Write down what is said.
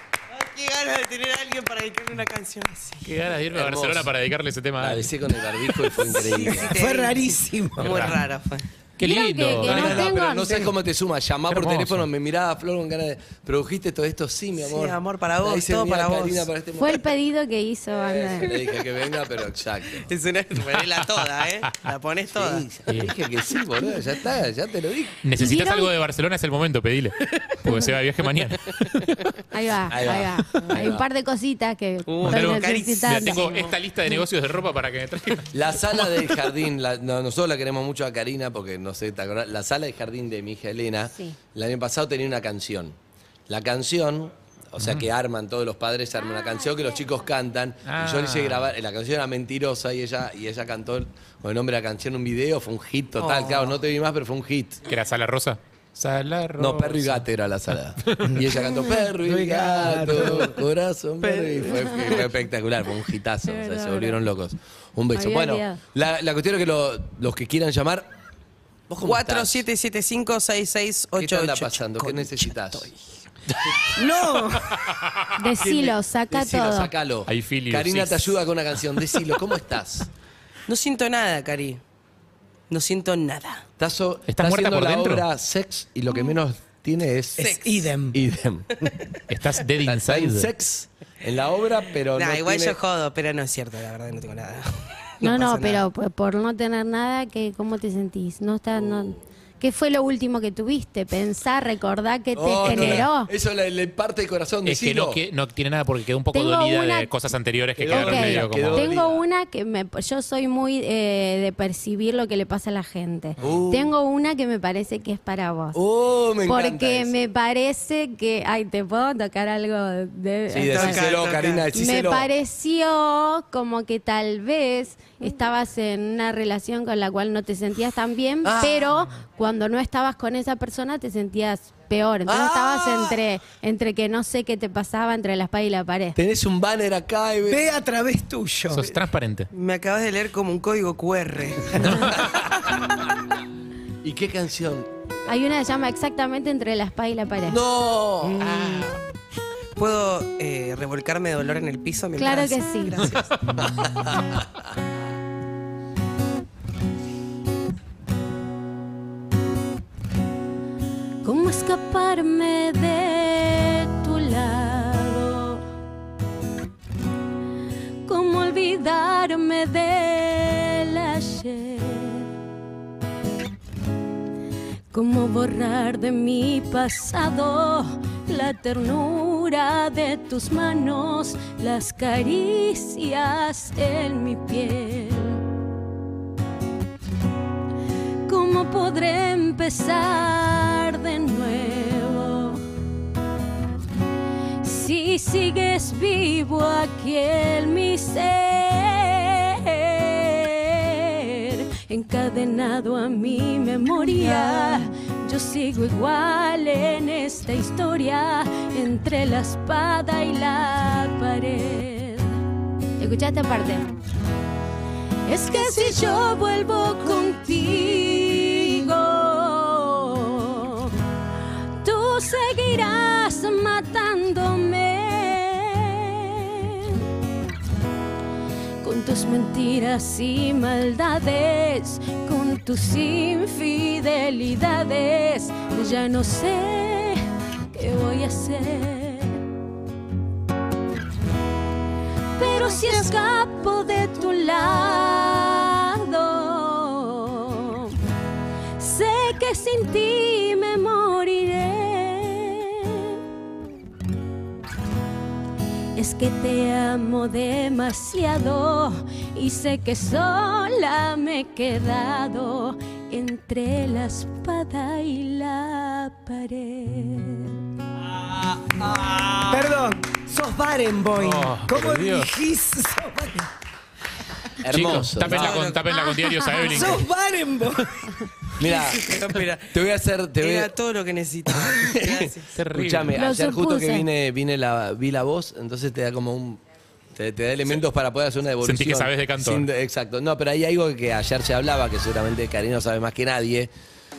Qué ganas de tener a alguien para dedicarle una canción así. Qué ganas de irme a Hermoso. Barcelona para dedicarle ese tema. a La alguien. besé con el barbijo y fue increíble. Sí, te Fue digo. rarísimo. Muy rara fue. Qué Vieron lindo. que- que Dale, no No, dale. tengo pero no antes. sabes cómo te suma. Llamá Qué por hermoso. teléfono, me miraba Flor con ganas de. ¿Produjiste todo esto? Sí, mi amor. Sí, amor, para Le vos, hice todo venir a para vos. Karina para este Fue el momento. pedido que hizo Ana. Le dije que venga, pero exacto. Es una revela toda, ¿eh? La pones toda. Sí, ya te dije que sí, boludo. Ya está, ya te lo dije. Necesitas ¿Vieron? algo de Barcelona, es el momento, pedile. Porque se va de viaje mañana. Ahí va, ahí Ahí va, va. Hay ahí un va. par de cositas que Uh, estoy algo Mira, necesitando. tengo esta lista de negocios de ropa para que me traigan. La sala del jardín, la- no, nosotros la queremos mucho a Karina porque no sé, ¿te acordás? La sala del jardín de mi hija Elena, Sí. el año pasado tenía una canción. La canción, o sea que arman todos los padres, arman una canción que los chicos cantan. Y yo le hice Ah. grabar, la canción era mentirosa y ella, y ella cantó el- con el nombre de la canción un video, fue un hit total, Oh. claro, no te vi más, pero fue un hit. ¿Que era Sala Rosa? Sala Rosa. No, perro y gato era la sala. Y ella cantó perro y gato, corazón, perro. Y fue, fue espectacular, fue un hitazo. o sea, Verdad, se volvieron locos. Un beso. Había Bueno, olvidado. la, la cuestión es que lo- los que quieran llamar. ¿Vos cómo estás? ¿Qué te anda 4775-6688. pasando? ¿Qué necesitas? No. Decilo, saca Decilo, todo. sacalo. I feel you, Karina sis. te ayuda con una canción. Decilo, ¿cómo estás? No siento nada, Cari. No siento nada. Estás, so- ¿Estás está muerta haciendo por la dentro? obra Sex y lo que menos tiene es. Es idem. Idem. Estás dead Está en inside. sex en la obra, pero Nah, no igual tiene- yo jodo, pero no es cierto, la verdad, que no tengo nada. No, no, pasa pero nada. por, por no tener nada, ¿qué, ¿cómo te sentís? No está, Uh. no, ¿Qué fue lo último que tuviste? Pensar, recordar qué te Oh, no, generó. no. Eso le, le parte el corazón. Es que no, decilo. que- no tiene nada porque quedó un poco Tengo dolida una- de cosas anteriores que Ok. quedaron medio Ok. como. Quedó- Tengo dolida. una que me, yo soy muy eh, de percibir lo que le pasa a la gente. Uh. Tengo una que me parece que es para vos. Oh, me encanta. porque eso. me parece que, ay, te puedo tocar algo de... Sí, Ay, decíselo, Toca, toca. Karina, decíselo. Me pareció como que tal vez estabas en una relación con la cual no te sentías tan bien, pero cuando no estabas con esa persona te sentías peor. Entonces estabas entre, entre que no sé qué te pasaba entre la espada y la pared. Tenés un banner acá y ve- Ve a través tuyo. Sos transparente. Me acabas de leer como un código QR. ¿Y qué canción? Hay una que se llama exactamente entre la espada y la pared. ¡No! Mm. Ah, ¿Puedo eh, revolcarme de dolor en el piso Claro mientras? que sí. Gracias. ¿Cómo escaparme de tu lado? ¿Cómo olvidarme del ayer? ¿Cómo borrar de mi pasado la ternura de tus manos, las caricias en mi piel? ¿Cómo podré empezar de nuevo? Si sigues vivo aquí en mi ser, encadenado a mi memoria, yo sigo igual en esta historia, entre la espada y la pared. ¿Escuchaste parte? Es que si yo vuelvo contigo, tú seguirás matándome con tus mentiras y maldades, con tus infidelidades. Ya no sé qué voy a hacer. Pero si escapo de tu lado, sé que sin ti me moriré. Es que te amo demasiado y sé que sola me he quedado entre la espada y la pared. Perdón. Sos Barenboim. Oh, ¿Cómo por Dios. dijiste? Sos Barenboim. Chicos, Hermoso. tápenla con, tápenla con diarios a Evelyn. Sos Barenboim. Mira, Espera, te voy a hacer. Te voy Era a... todo lo que necesitaba. Gracias. Terrible. Escuchame, Lo ayer justo que supuse. vine, vine la, vi la voz, entonces te da como un. Te, te da elementos para poder hacer una devolución. Sentí que sabés de cantor. Sin- exacto. No, pero hay algo que ayer se hablaba, que seguramente Karina sabe más que nadie.